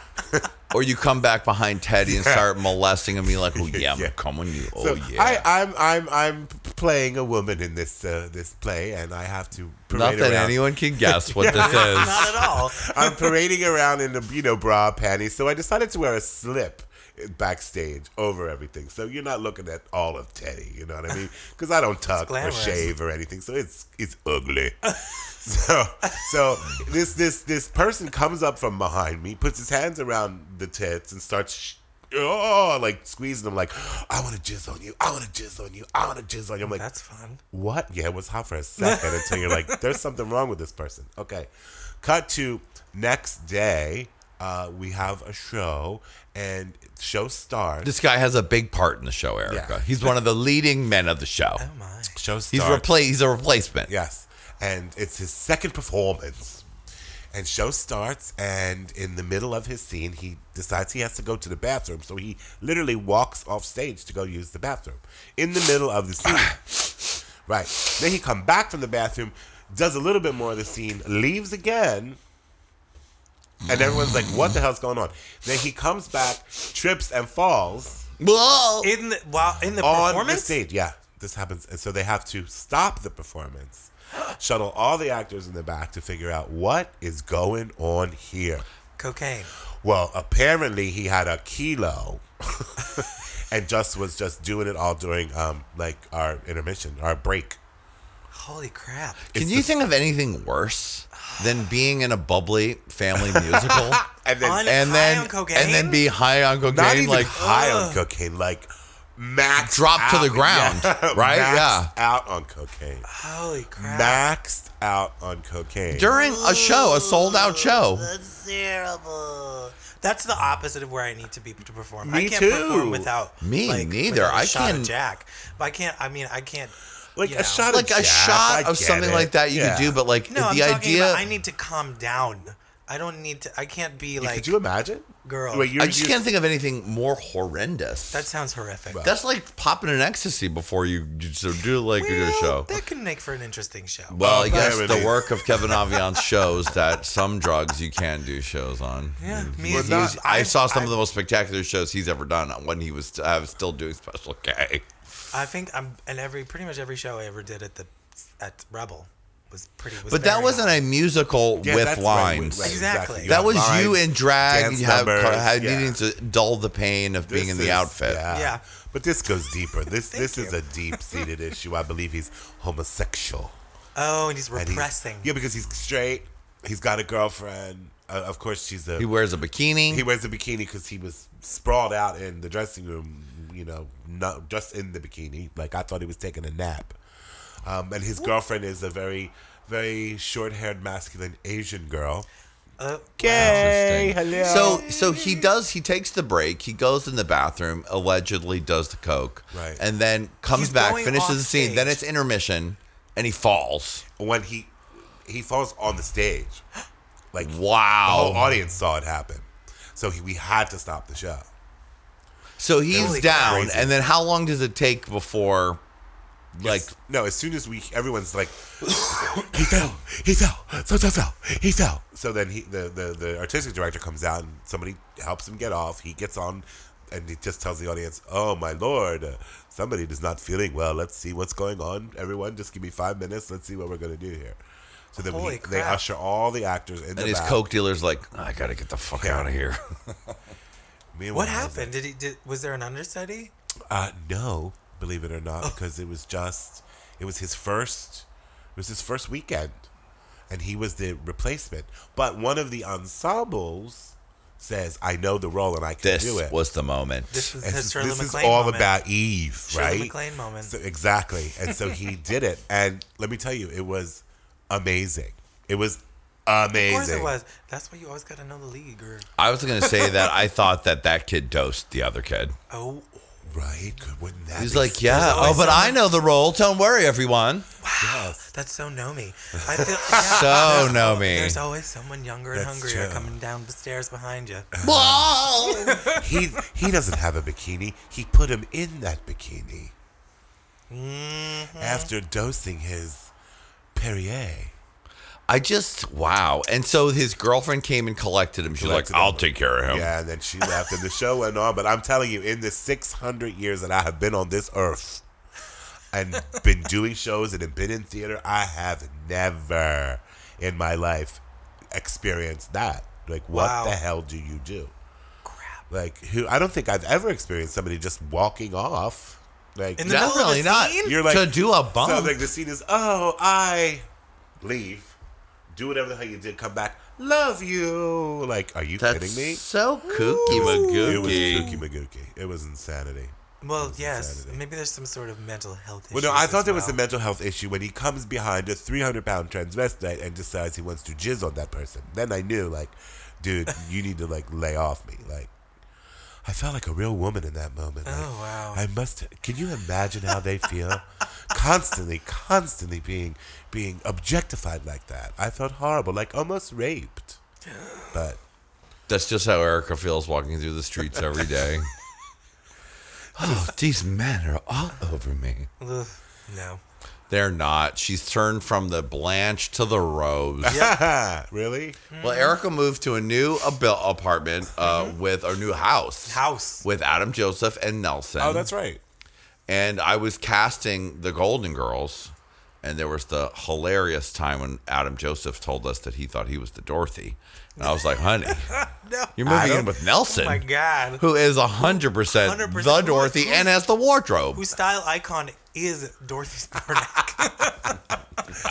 or you come back behind Teddy and start molesting him. You're like, oh, yeah, Yeah. I'm coming you. Oh, So yeah. I, I'm I'm I'm playing a woman in this uh, this play, and I have to not parade that around. anyone can guess what this is. Not at all. I'm parading around in a you know bra panties, so I decided to wear a slip backstage over everything. So you're not looking at all of Teddy, you know what I mean? Because I don't tuck or glamorous. shave or anything, so it's it's ugly. so so this this this person comes up from behind me, puts his hands around the tits, and starts. Sh- Oh, like squeezing them, like I want to jizz on you. I want to jizz on you. I want to jizz on you. I'm like, That's fun. what? Yeah, it was hot for a second until you're like, there's something wrong with this person. Okay. Cut to next day. Uh, we have a show, and the show starts. This guy has a big part in the show, Erica. Yeah. He's one of the leading men of the show. Oh my. show He's starts. repla- He's a replacement. Yes. And it's his second performance. And show starts, and in the middle of his scene, he decides he has to go to the bathroom. So he literally walks off stage to go use the bathroom in the middle of the scene. right. Then he come back from the bathroom, does a little bit more of the scene, leaves again, and everyone's like, "What the hell's going on?" Then he comes back, trips and falls, Whoa. in the while in the on the performance. stage. Yeah, this happens, and so they have to stop the performance, shuttle all the actors in the back to figure out what is going on here. Cocaine. Well, apparently he had a kilo, and just was just doing it all during um like our intermission, our break. Holy crap! Can you think of anything worse than being in a bubbly family musical And then On- and High then on cocaine? and then be high on cocaine? not even like high on cocaine, like max Drop to the ground, right? Maxed out on cocaine, Holy crap! maxed out on cocaine. during a show, a sold out show. That's terrible. That's the opposite of where I need to be to perform. Me I can't too. perform without Me like, neither. without a I shot of can- Jack. But I can't. I mean, I can't. like you a know. shot, Like of a Jack, I shot get of something it. like that you Yeah. could do, but like No, I'm the talking idea. about. I need to calm down. I don't need to. I can't be like. Could you imagine? Girl. Wait, you're, I just you're- can't think of anything more horrendous. that sounds horrific. That's like popping an ecstasy before you you sort of do like you do a Well, show. That can make for an interesting show. Um, Well, Oh, yes, there it the is. work of Kevin Aviance shows that some drugs you can do shows on. Yeah, And me he's- and you. he's- I I've- saw some of I've- the most spectacular shows he's ever done when he was I was still doing Special K. I think I'm and every pretty much every show I ever did at the at Rebel was pretty. Was But that very wasn't high. a musical Yeah, with that's right, lines. right, Exactly. You That have was you lines, in drag. dance You have, numbers, had yeah. needing to dull the pain of being This in the is- outfit. Yeah. But this goes deeper. This Thank this is you. a deep seated issue. I believe he's homosexual. Oh, and he's And he's- repressing. yeah, because he's straight. He's got a girlfriend. Uh, of course, she's a. He wears a bikini. He wears a bikini because he was sprawled out in the dressing room, you know, not just in the bikini. Like I thought he was taking a nap. Um, and his girlfriend is a very, very short-haired, masculine Asian girl. Uh, Gay. Interesting. Hello. So so he does he takes the break, he goes in the bathroom, allegedly does the coke. Right. And then comes He's back, going finishes off the scene, then stage. it's intermission and he falls. when he he falls on the stage, like the Wow. whole audience saw it happen. So he, we had to stop the show. So he's Holy down crazy. and then how long does it take before like No, as soon as we, everyone's like, he fell, he fell, so so fell, he fell. So then he, the, the the artistic director comes out and somebody helps him get off. He gets on, and he just tells the audience, "Oh my lord, uh, somebody is not feeling well. Let's see what's going on. Everyone, just give me five minutes. Let's see what we're gonna do here." So then Holy we, they crap. usher all the actors in and the his back. coke dealer's like, I gotta get the fuck out of here. Meanwhile, what I was like, happened? Did he? Did, was there an understudy? Uh, no, believe it or not, Oh. because it was just it was his first it was his first weekend, and he was the replacement. But one of the ensembles says, "I know the role and I can This do it." was the moment. This was And his so Shirley this is MacLaine all moment. about Eve, Shirley right? MacLaine moment. So, exactly, and so he did it, and let me tell you, it was amazing. It was Of amazing. course it was. That's why you always got to know the league. Or I was gonna say that I thought that that kid dosed the other kid. oh, right? Wouldn't that? He's be like, yeah, oh, always but I someone- know the role. Don't worry, everyone. yes. that's so gnomy. I feel yeah, So there's- gnomy. There's always someone younger and That's hungrier true. coming down the stairs behind you. Whoa! he he doesn't have a bikini. He put him in that bikini Mm-hmm. after dosing his Perrier. I just wow. And so his girlfriend came and collected him. She's Collected like, "I'll him. take care of him." Yeah, and then she left, and the show went on. But I'm telling you, in the 600 years that I have been on this earth and been doing shows and have been in theater, I have never in my life experienced that. Like, what Wow. the hell do you do? Like, who? I don't think I've ever experienced somebody just walking off. Like, In the middle of a Definitely not. scene? You're like- to do a So bump. like the scene is, oh, I leave, do whatever the hell you did, come back, love you. Like, are you That's kidding me? so kooky, It was kooky magooky. magooky. It was insanity. Well, yes, insanity. maybe there's some sort of mental health issue. Well, no, I thought there was a mental health issue when he comes behind a 300 pound transvestite and decides he wants to jizz on that person. Then I knew, like, dude, you need to, like, lay off me. Like, I felt like a real woman in that moment. Like, Oh, wow. I must. Can you imagine how they feel? constantly, constantly being being objectified like that. I felt horrible, like almost raped. But That's just how Erica feels walking through the streets every day. oh, these men are all over me. Ugh, no. They're not. She's turned from the Blanche to the Rose. really? Mm-hmm. Well, Erica moved to a new abil- apartment uh, Mm-hmm. with a new house. House. With Adam Joseph and Nelson. Oh, that's right. And I was casting the Golden Girls, and there was the hilarious time when Adam Joseph told us that he thought he was the Dorothy. And I was like, honey, you're moving in Adam? with Nelson, Oh my God. who is 100%, 100% the who- Dorothy who's- and has the wardrobe. Whose style icon is Dorothy Stark?